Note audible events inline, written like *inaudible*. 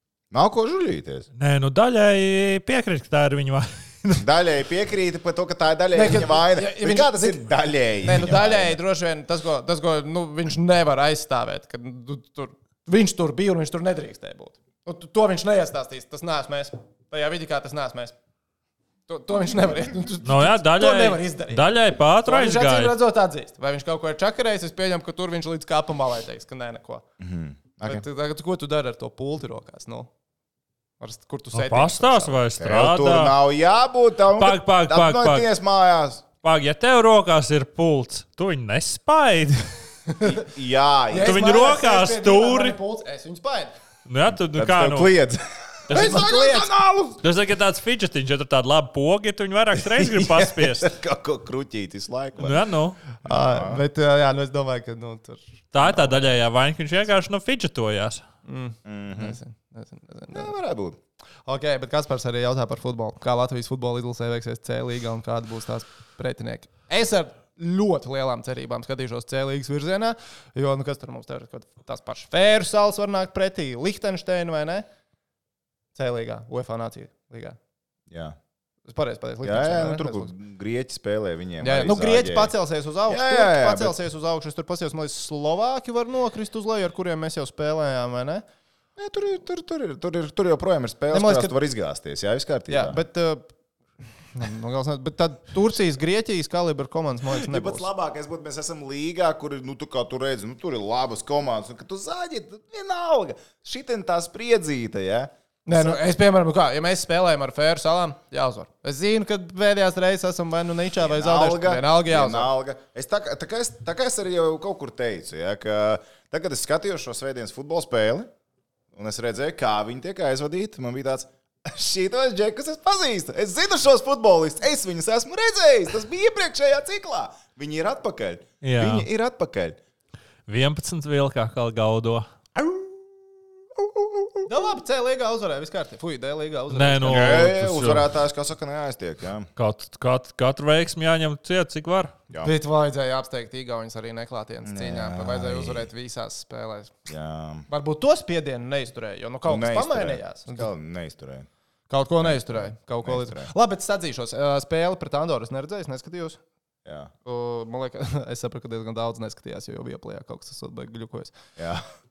Nav ko žuļīties. Nē, nu daļai piekrīt, ka tā ir viņa vaina. Daļēji piekrīti par to, ka tā ir daļēji viņa vaina. ja- ja viņš- Kā tas ir daļēji? Nē, nu, daļēji droši vien tas, ko, tas, ko nu, viņš nevar aizstāvēt. Ka, nu, tur, viņš tur bija un viņš tur nedrīkstēja būt. Nu, tu- to viņš neiestāstīs. Tas neesmu mēs. Tajā vidī kā tas neesmu mēs. To, to viņš nevar *laughs* izdarīt. Nu, No, jā, to nevar daļai, izdarīt. daļai pātri Viņš acīm redzot, atzīst. Vai viņš kaut ko ir čakarējis, es pieņemu, ka tur viņš līdz kāpam malai teiks, ka nē, neko. Okay. Bet, tagad, ko tu dari ar to pulti rokās? Nu? Ar, kur tu sēdi? Pastāst, vai Tev tur strādā. nav jābūt tam, Pag, pag, pag, pag. mājās. Pag, ja tev rokās ir pults, tu viņu nespaidi. *laughs* Jā, jā. Tu viņu rokās stūri. Es viņu spaidu. Nu, jā, tu, nu, kā, nu, kliedz. *laughs* tas ir man kliedz! tas ir kā tāds fidžetiņš, ja tur tāda laba poga, ja tu viņu vairākas reizes gribi *laughs* paspiest. Kaut ko kruķīt visu laiku. Nu, jā, nu. Ah, bet, jā, nu es domāju, ka nu, tur. Tā ir tā daļējā vaina, ka viņš vienkārši nu, fidžetojās. Mm. Nezinu, nezinu, nezinu, Jā, nezinu. varētu būt. Ok, bet Kaspars arī jautā par futbolu. Kā Latvijas futbola izlasē veiksies C līgā un kāda būs tās pretinieki? Es ar ļoti lielām cerībām skatīšos C līgas virzienā, jo nu, kas tur mums ir? Tās pašas Fēru salas var nākt pretī, Liechtensteina vai ne? C līgā, UEFA nācija līgā. Jā, Es pareizi pateicu, jā, jā nu, tur, lūdzu. grieķi spēlē viņiem. Jā, jā. Nu, Grieķi pacelsies uz augšu. Jā, Jā, jā, pacelsies uz augšu. Es tur paskatījos, man liekas, Slovāki var nokrist uz leju, ar kuriem mēs jau spēlējām, vai ne? Nē, tur, ir, tur, tur, ir, tur, ir, tur joprojām ir liekas, kurās ka- tu vari izgāzties. Jā, viss kārtībā. Jā, bet. *laughs* Uh, ne- bet tad Turcijas, Grieķijas kalibra komandas, man liekas, Ja pats nebūs. labākais būtu, mēs esam līgā, kur ir, nu, tu kā tu redzi, nu, tur ir labas komandas, un ka tu tad vienalga. Šitien tā spriedzīta, jā. Nē, nu, es, piemēram, kā, ja mēs spēlējam ar Fēru salām, jāuzvar. Es zinu, ka pēdējās reizes esam vai nu ničā vai zaudējuši. Vienalga jāuzvar. Es tā, tā, kā es, tā kā es arī jau kaut kur teicu, ja, ka tagad es skatījos šo svētdienas futbola spēli, un es redzēju, kā viņi tiek aizvadīti. Man bija tāds, šitos džekus es pazīstu. Es zinu šos futbolistus, es viņus esmu redzējis. Tas bija iepriekšējā ciklā. Viņi ir atpakaļ. Jā. Viņi ir atpakaļ. 11 vilkā kā gaudo. Jā, labi, C līgā uzvarēja. Viss kārtībā. Fui, D Nē, uzvarēja. nu, Nē, tas jau- uzvarētājs, kā saka, neaiztiek. Jā. Kat, kat, katru veiksmu jāņem ciet, cik var. Jā. Bet vajadzēja apsteigt Igaunijas arī neklātienes cīņā. Jā. Vajadzēja uzvarēt visās spēlēs. Jā. Varbūt to spiedienu neizturēja, jo nu, kaut kas pamainījās. Neizturēja. Kaut ko neizturēja. Kaut ko līdz... Neizturēja. Labi, bet es atzīšos, ā, spēli pret Andoru es neredzēju, es neskatījos. Jā. O, Man liekas, *laughs* es sapratu, ka diezgan daudz neskatījās, jo jau bija plakā kaut kas tāds, kas glukojas.